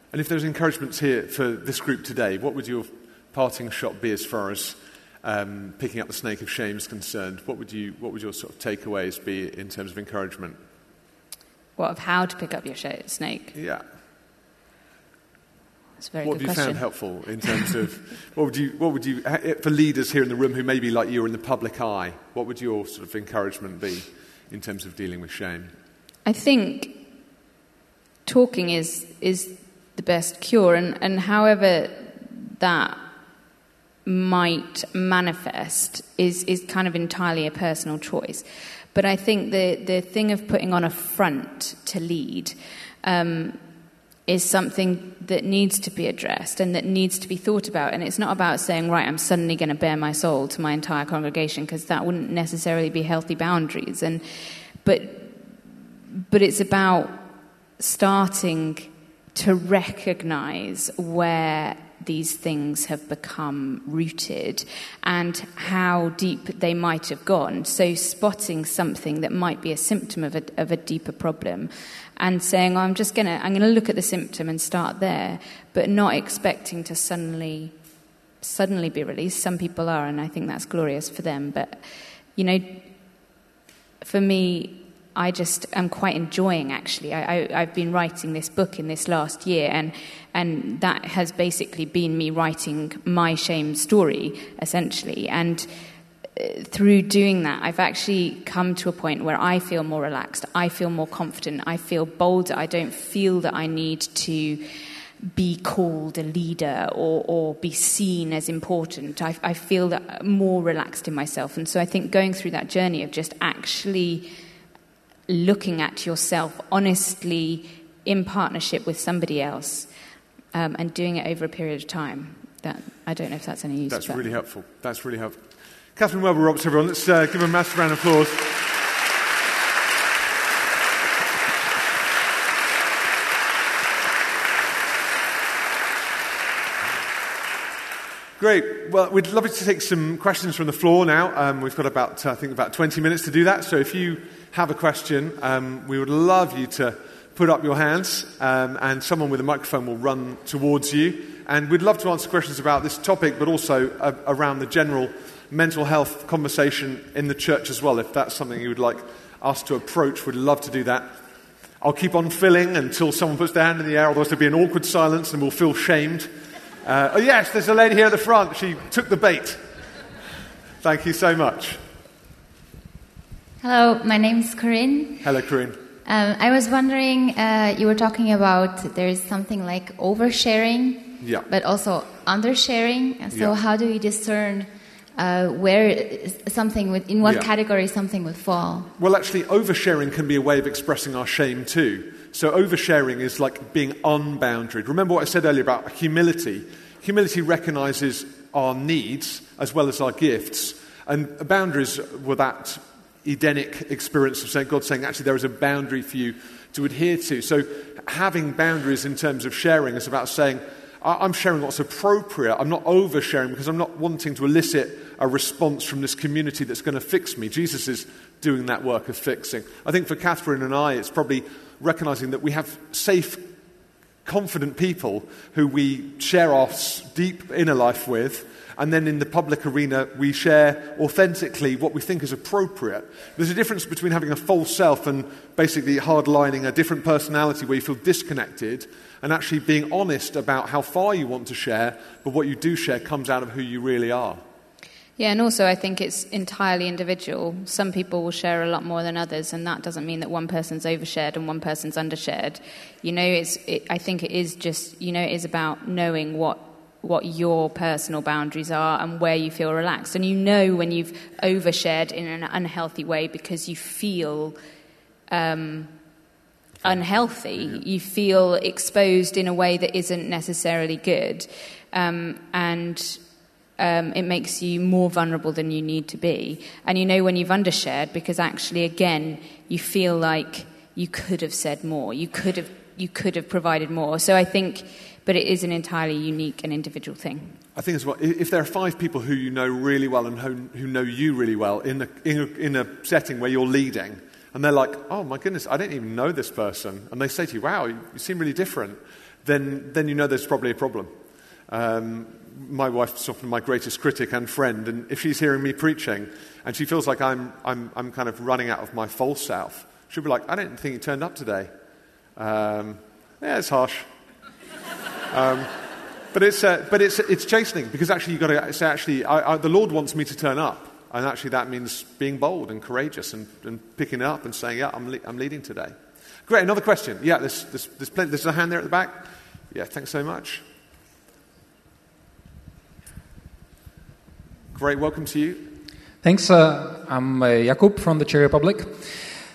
And if there's encouragements here for this group today, what would your parting shot be as far as um, picking up the snake of shame is concerned, what would, you, what would your sort of takeaways be in terms of encouragement? What, of how to pick up your snake? Yeah. That's a very what good have you found helpful in terms of what would you what would you for leaders here in the room who maybe like you are in the public eye what would your sort of encouragement be in terms of dealing with shame i think talking is is the best cure and and however that might manifest is, is kind of entirely a personal choice. But I think the, the thing of putting on a front to lead um, is something that needs to be addressed and that needs to be thought about. And it's not about saying, right, I'm suddenly going to bare my soul to my entire congregation, because that wouldn't necessarily be healthy boundaries. And, but, but it's about starting to recognize where these things have become rooted and how deep they might have gone. So, spotting something that might be a symptom of a, of a deeper problem and saying, oh, I'm just going to, I'm going to look at the symptom and start there, but not expecting to suddenly, suddenly be released. Some people are, and I think that's glorious for them. But, you know, for me, I just am quite enjoying actually. I, have been writing this book in this last year, and, and that has basically been me writing my shame story, essentially. And uh, through doing that, I've actually come to a point where I feel more relaxed, I feel more confident, I feel bolder. I don't feel that I need to be called a leader or, or be seen as important. I, I feel that more relaxed in myself. And so I think going through that journey of just actually looking at yourself honestly in partnership with somebody else um, and doing it over a period of time. That I don't know if that's any use. That's really helpful. That's really helpful. Katharine Welby Roberts, everyone. Let's uh, give a massive round of applause. Great. Well, we'd love to take some questions from the floor now. Um, we've got about, uh, I think, about 20 minutes to do that. So if you have a question, um, we would love you to put up your hands, um, and someone with a microphone will run towards you. And we'd love to answer questions about this topic, but also uh, around the general mental health conversation in the church as well. If that's something you would like us to approach, we'd love to do that. I'll keep on filling until someone puts their hand in the air, otherwise there'll be an awkward silence and we'll feel shamed. Uh, oh, yes, there's a lady here at the front. She took the bait. Thank you so much. Hello, my name is Corinne. Hello, Corinne. Um, I was wondering, uh, you were talking about there is something like oversharing, Yeah. but also undersharing. So Yeah. how do you discern uh, where something would, in what Yeah. category something would fall? Well, actually, oversharing can be a way of expressing our shame too. So, oversharing is like being unboundaried. Remember what I said earlier about humility? Humility recognizes our needs as well as our gifts. And boundaries were that Edenic experience of saying, God saying, actually, there is a boundary for you to adhere to. So, having boundaries in terms of sharing is about saying, I'm sharing what's appropriate. I'm not oversharing because I'm not wanting to elicit a response from this community that's going to fix me. Jesus is doing that work of fixing. I think for Katharine and I, it's probably recognizing that we have safe, confident people who we share our deep inner life with. And then in the public arena, we share authentically what we think is appropriate. There's a difference between having a false self and basically hardlining a different personality where you feel disconnected and actually being honest about how far you want to share, but what you do share comes out of who you really are. Yeah, and also I think it's entirely individual. Some people will share a lot more than others, and that doesn't mean that one person's overshared and one person's undershared. You know, it's. It, I think it is just. You know, it is about knowing what what your personal boundaries are and where you feel relaxed, and you know when you've overshared in an unhealthy way because you feel. Um, unhealthy, you feel exposed in a way that isn't necessarily good, um, and um, it makes you more vulnerable than you need to be. And you know when you've undershared because actually, again, you feel like you could have said more, you could have you could have provided more. So I think, but it is an entirely unique and individual thing. I think as well, if there are five people who you know really well and who, know you really well in a, in, a, in a setting where you're leading, and they're like, oh my goodness, I didn't even know this person, and they say to you, wow, you, seem really different, then, then you know there's probably a problem. Um, my wife's often my greatest critic and friend, and if she's hearing me preaching and she feels like I'm, I'm, I'm kind of running out of my false self, she'll be like, I didn't think you turned up today. Um, yeah, it's harsh. Um, but it's, uh, but it's, it's chastening because actually you've got to say, actually, I, I, the Lord wants me to turn up. And actually, that means being bold and courageous and, and picking it up and saying, Yeah, I'm, le- I'm leading today. Great, another question. Yeah, there's, there's, there's, plenty, there's a hand there at the back. Yeah, thanks so much. Great, welcome to you. Thanks. Uh, I'm uh, Jakub from the Czech Republic.